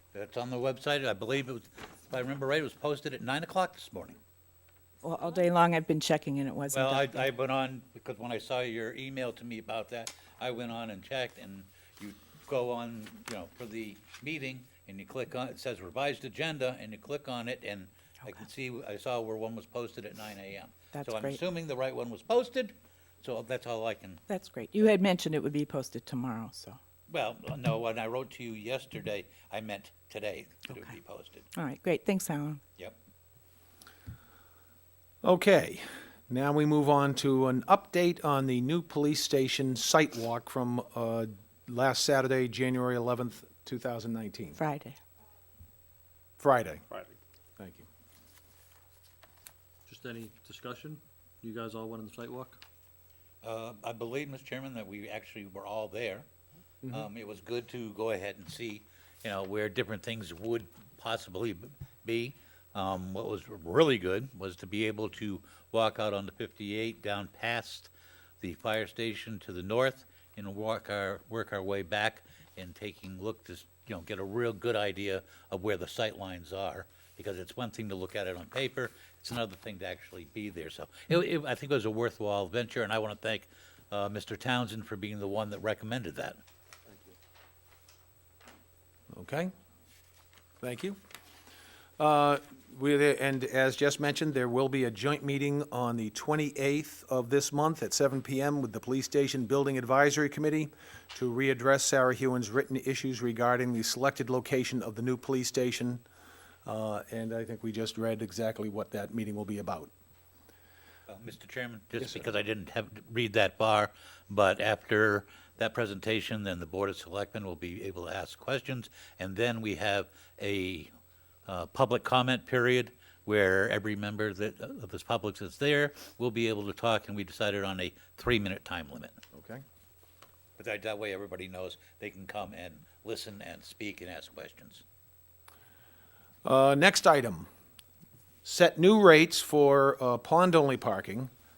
That's on the website. I believe it was, if I remember right, it was posted at 9 o'clock this morning. All all day long, I've been checking and it wasn't Well, I, up there. I went on, because when I saw your email to me about that, I went on and checked, and you go on, you know, for the meeting, and you click on, it says revised agenda, and you click on it, and I could see, I saw where one was posted at nine AM. That's So I'm great. assuming the right one was posted, so that's all I can, That's great. You had mentioned it would be posted tomorrow, so, well, no, when I wrote to you yesterday, I meant today that it would Okay. be posted. all right, great, thanks, Alan. Yep. Okay, now we move on to an update on the new police station site walk from uh, last Saturday, January 11th, 2019, Friday. Friday. Friday. Thank you. Just any discussion? You guys all went on the sidewalk? Uh, I believe, Mr. Chairman, that we actually were all there. Um, It was good to go ahead and see, you know, where different things would possibly b- be. Um, What was really good was to be able to walk out on the 58 down past the fire station to the north and walk our, work our way back and taking, look, to, s- you know, get a real good idea of where the sight lines are. Because it's one thing to look at it on paper, it's another thing to actually be there. So it, it, I think it was a worthwhile venture, and I want to thank, uh, Mr. Townsend for being the one that recommended that. Okay, thank you. Uh, we- And as just mentioned, there will be a joint meeting on the 28th of this month at 7 PM with the Police Station Building Advisory Committee to readdress Sarah Hewen's written issues regarding the selected location of the new police station. Uh, And I think we just read exactly what that meeting will be about. Uh, Mr. Chairman, just because I didn't have, read that far, but after that presentation, then the Board of Selectmen will be able to ask questions, and then we have a uh, public comment period where every member that, of this public that's there will be able to talk, and we decided on a three-minute time limit. Okay? But that, that way, everybody knows they can come and listen and speak and ask questions. Uh, Next item, set new rates for uh, pond-only parking,